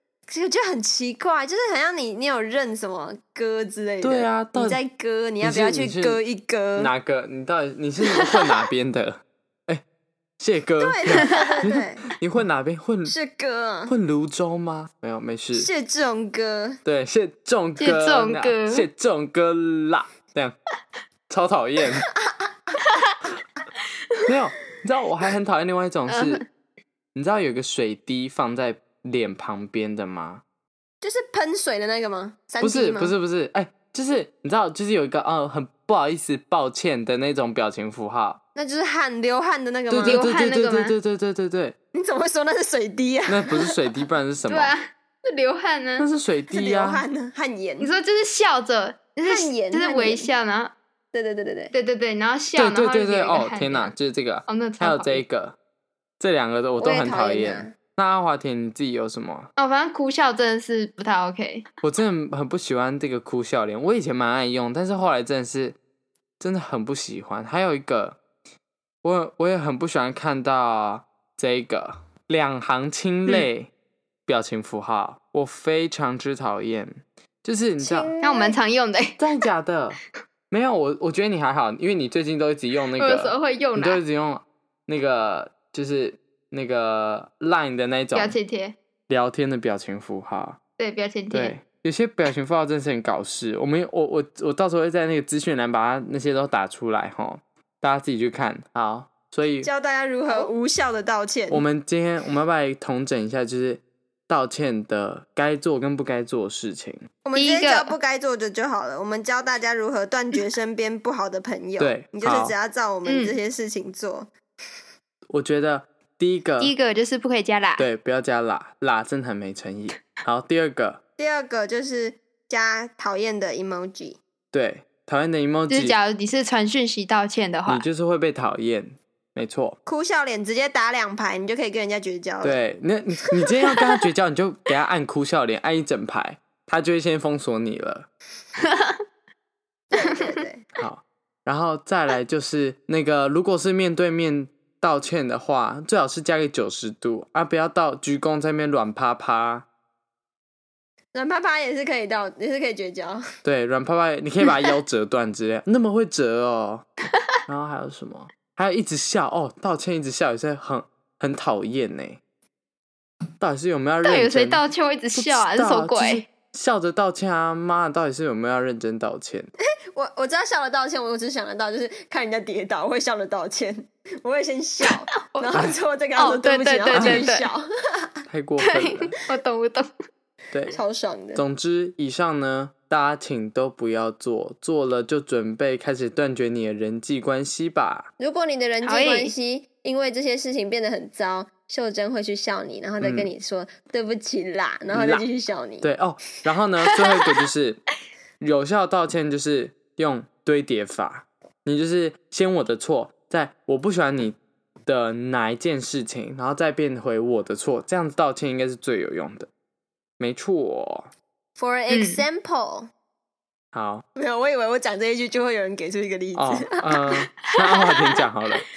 其实就很奇怪，就是好像你你有认什么歌之类的，对啊到你底在歌，你要你不是要你去是歌一歌？哪个？你到底你是混哪边的？ 哎、谢歌，对对对对对，你混哪边？混是歌啊，混泸州吗？没有，没事。是这种歌。对，谢仲哥，谢仲那哥谢仲哥啦，这样超讨厌。 没有，你知道我还很讨厌另外一种嗯是，你知道有个水滴放在脸旁边的吗？就是喷水的那个吗？三不是，吗？不是，不是，哎、就是你知道，就是有一个嗯、呃很不好意思、抱歉的那种表情符号。那就是汗流汗的那个对吗？对对流汗对那个对吗对对对对对对， 你怎么会说那是水滴啊？那不是水滴，不然是什么对？啊，是流汗呢、那是水是滴流啊！汗呢，汗颜你。说就是笑着，就是汗颜就是汗微颜笑，然后对对对对对，对对对，然后笑，对然后对对对，流一个哦汗天哪，，就是这个。哦那 还超有讨这一厌个，这两个都我都也很讨讨厌厌。那阿华田你自己有什么？哦，反正哭笑真的是不太 OK，我真的很不喜欢这个哭笑脸，我以前蛮爱用，但是后来真的是真的很不喜欢。还有一个，我我也很不喜欢看到这个两行清泪表情符号，我非常之讨厌。就是你知道，亲那我蛮常用的、真的 假的？没有我，我觉得你还好，因为你最近都一直用那 我有时个候会用你都啦一。直用那个就是那个 Line 的那种表情贴，聊天的表情符号。对，表情贴对，，有些表情符号真是很搞事。我们我我我到时候会在那个资讯栏把它那些都打出来哈，大家自己去看。好，所以教大家如何无效的道歉。我们今天我们要不要来统整一下，就是道歉的该做跟不该做的事情？我们直第一接教个不该做的就好了。我们教大家如何断绝身边不好的朋友。对你就是好只要照我嗯们这些事情做。我觉得第一个，第一个就是不可以加啦。对，不要加辣，辣真的很没诚意。好，第二个，第二个就是加讨厌的 emoji。对，讨厌的就是 emoji，假如你是传讯息道歉的话你，就是会被讨厌，没错。哭笑脸直接打两排，你就可以跟人家绝交了。，对，那你你今天要跟他绝交，你就给他按哭笑脸，按一整排，他就会先封锁你了。对对对，好，然后再来就是那个，如果是面对面道歉的话，最好是加个九十度啊，不要到鞠躬在那边软趴趴。软趴趴也是可以到，也是可以绝交。对，软趴趴，你可以把腰折断之类， 那么会折 哦。然后还有什么？还有一直笑哦，道歉一直笑也是很很讨厌呢。到底是有没有要到认真？底有谁道歉会一直不知笑啊？这道什么就是鬼？ 笑着道歉啊！妈，到底是有没有要认真道歉？我我知道笑了道歉，我只想得到就是看人家跌倒，我会笑着道歉，我会先 笑，然后之后再跟他说哦对不起，对然后对继续对笑， 太过分了。我懂，我懂。 对，超爽的。总之以上呢，大家请都不要做，做了就准备开始断绝你的人际关系吧。如果你的人际好耶关系因为这些事情变得很糟，秀珍会去笑你，然后再跟你说、对不起啦，然后再啦继续笑你。对哦，然后呢，最后一个就是 有效道歉，就是用堆叠法。你就是先我的错，再我不喜欢你的哪一件事情，然后再变回我的错，这样子道歉应该是最有用的。没错， For example，、好。没有，我以为我讲这一句就会有人给出一个例子，哦，嗯，那阿华田讲好了。